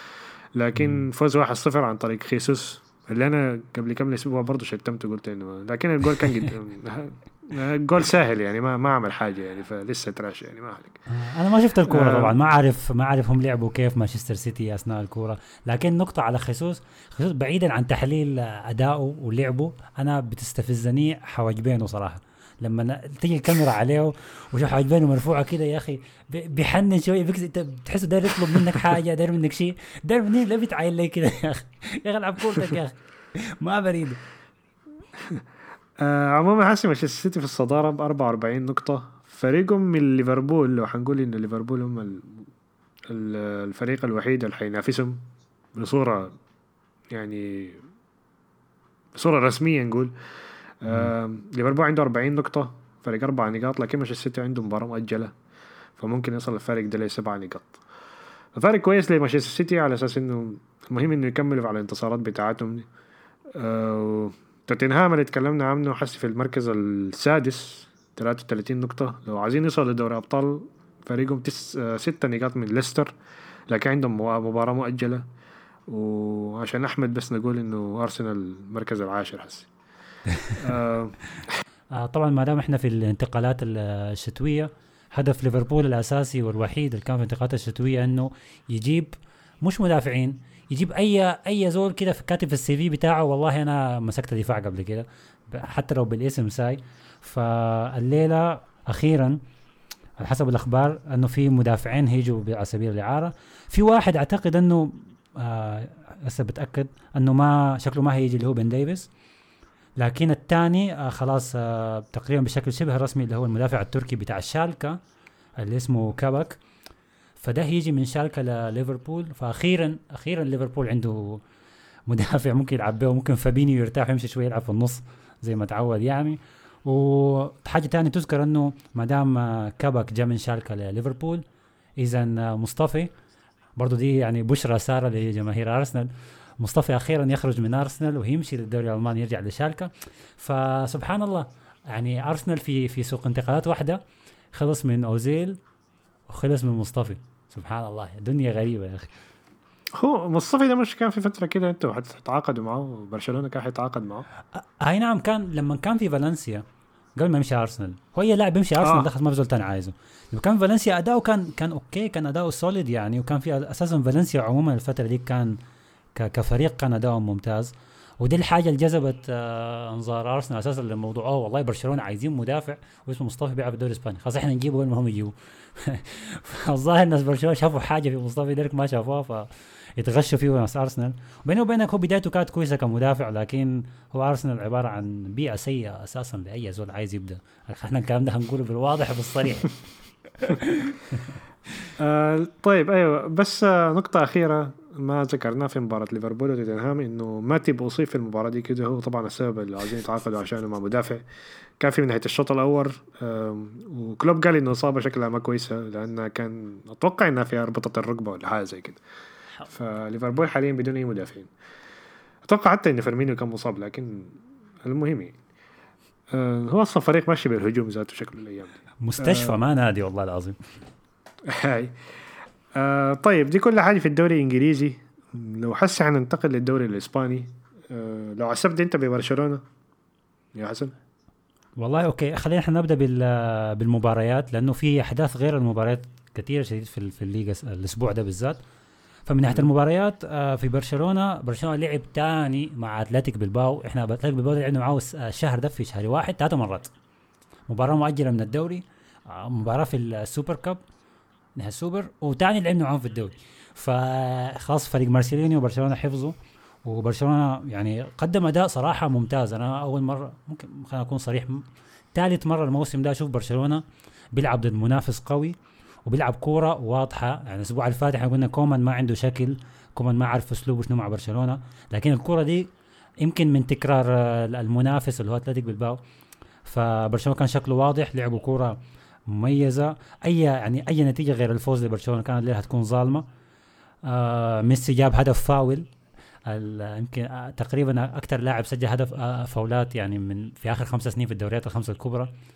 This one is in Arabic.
لكن فوز 1-0 عن طريق خيسوس اللي أنا قبل كم أسبوع برضه شتمته قلت إنه لكن الجول كان قد جول سهل يعني ما ما عمل حاجة يعني فلسه تراش يعني ما عليك آه، أنا ما شفت الكورة آه. طبعا ما عارف ما عارف هم لعبوا كيف مانشستر سيتي أثناء الكورة. لكن نقطة على خيسوس خيسوس بعيدا عن تحليل ادائه ولعبه أنا بتستفزني حواجبينه صراحة. لما تيجي الكاميرا عليه وشوف حواجبينه مرفوعة كده يا أخي بيحنن شوية انت بتحسه داير يطلب منك حاجة داير منك شيء داير مني لا بيتعاين لي كده يا أخي؟ يا أخي العب كورتك يا أخي. ما بريد آه عموما حاسس مانشستر سيتي في الصدارة ب 44 نقطة. فريقهم من ليفربول لو حنقول إن ليفربول هم ال- ال- الفريق الوحيد اللي حينافسهم بصورة يعني بصورة رسمية نقول. آه ليفربول عنده 40 نقطة فريق أربع نقاط لكن مانشستر سيتي عنده مباراة مؤجلة فممكن يصل الفارق ده لسبع نقاط. الفارق كويس لمانشستر سيتي على أساس إنه المهم إنه يكملوا على الانتصارات بتاعتهم. دي آه توتنهام اللي تكلمنا عنه حسي في المركز السادس 33 نقطة. لو عايزين يوصلوا لدوري أبطال فريقهم تس... آه، ستة نقاط من ليستر لكن عندهم مباراة مؤجلة. وعشان أحمد بس نقول إنه أرسنال المركز العاشر حسي آه. آه طبعا ما دام إحنا في الانتقالات ال- الشتوية هدف ليفربول الأساسي والوحيد اللي كان في الانتقالات الشتوية إنه يجيب مش مدافعين يجيب أي أي زول كده في كاتب في السي في بتاعه. والله أنا مسكت دفاع قبل كده حتى لو بالاسم ساي. فالليلة أخيرا على حسب الأخبار إنه في مدافعين هيجوا على سبيل الإعارة. في واحد أعتقد إنه آه هسه بتأكد إنه ما شكله ما هيجي اللي هو بن ديفيس لكن الثاني آه خلاص آه تقريبا بشكل شبه رسمي اللي هو المدافع التركي بتاع الشالكا اللي اسمه كابك. فده هيجي من شالكا لليفربول فاخيرا أخيرا ليفربول عنده مدافع ممكن يلعب به وممكن فابينيو يرتاح يمشي شوية يلعب في النص زي ما تعود يعني. وحاجة تانية تذكر إنه ما دام كابك جاء من شالكا لليفربول اذا مصطفى برضو دي يعني بشرى سارة لجماهير أرسنال. مصطفى أخيرا يخرج من أرسنال ويمشي للدوري الألماني يرجع لشالكا فسبحان الله يعني أرسنال في في سوق انتقالات واحدة خلص من أوزيل وخلص من مصطفى. سبحان الله دنيا غريبة يا أخي. هو مصطفى ده مش كان في فترة كده أنتوا حتتعاقدوا معه؟ برشلونة كان حيتعاقد معه؟ أي نعم كان لما كان في فالنسيا قبل ما يمشي أرسنال. هو أي لاعب يمشي أرسنال آه. دخل ما في زول تاني عايزه. لما كان فالنسيا أداؤه كان كان أوكي كان أداؤه سوليد يعني وكان في أساسا فالنسيا عموما الفترة دي كان ك- كفريق كان اداؤهم ممتاز. ودي الحاجة اللي جذبت آه انظار أرسنال أساسا للموضوع. اوه والله برشلونة عايزين مدافع واسمه مصطفى بيلعب في الدوري الإسباني. خلاص إحنا نجيبه قبل ما هم يجيبوا فالظاهر ناس برشلونة شافوا حاجة في مصطفى ديرك ما شافوها فيتغشوا فيه ناس أرسنال. وبينه وبينك هو بدايته كانت كويسة كمدافع لكن هو أرسنال عبارة عن بيئة سيئة أساسا لأي زول عايز يبدأ. إحنا الكلام ده هنقوله بالواضح وبالصريح. آه طيب أيوه. بس آه نقطة أخيرة. ما ذكرناها في مباراة ليفربول وتوتنهام إنه ماتيب اصيب في المباراة دي كده. هو طبعا السبب اللي عايزين يتعاقدوا عشانه مع مدافع. كان في من نهاية الشوط الأول آم، وكلوب قال إنه إصابة شكلها ما كويسة لأنها كان أتوقع إنها فيها ربطة الركبة ولا حاجة زي كده. فليفربول حاليا بدون أي مدافعين. أتوقع حتى إن فيرمينيو كان مصاب لكن المهم يعني. آه هو أصلا فريق ماشي بالهجوم ذاته شكله الأيام دي. مستشفى ما نادي والله العظيم. هاي. آه طيب دي كل حاجة في الدوري الإنجليزي. لو حس حننتقل للدوري الإسباني آه لو عصبت أنت ببرشلونة. يا حسن. والله أوكي. خلينا إحنا نبدأ بال- بالمباريات لأنه في أحداث غير المباريات كثيره شديد في في الليغا الأسبوع ده بالذات. فمن ناحية المباريات آه، في برشلونة. برشلونة لعب تاني مع أتلتيك بالباو إحنا أتلتيك بالباو لعبنا معاه الشهر ده في شهر واحد ثلاث مرات. مباراة مؤجلة من الدوري. آه، مباراة في السوبر كاب. نهائي السوبر وتاني لعبنا معاهم في الدوري. فخلاص فريق مارسيليني وبرشلونة حفظوا وبرشلونة يعني قدم أداء صراحة ممتاز. أنا أول مرة ممكن خلينا أكون صريح ثالث مرة الموسم ده أشوف برشلونة بيلعب ضد منافس قوي وبيلعب كورة واضحة. يعني الأسبوع اللي فات إحنا قلنا كومان ما عنده شكل كومان ما عارف اسلوبه شنو مع برشلونة. لكن الكورة دي يمكن من تكرار المنافس اللي هو أتلتيك بالباو فبرشلونة كان شكله واضح لعبوا كورة مميزة. أي يعني أي نتيجة غير الفوز لبرشلونة كانت الليلة هتكون ظالمة. آه ميسي جاب هدف فاول. يمكن آه، تقريبا أكثر لاعب سجل هدف آه، فاولات يعني من في آخر خمس سنين في الدوريات الخمسة الكبرى.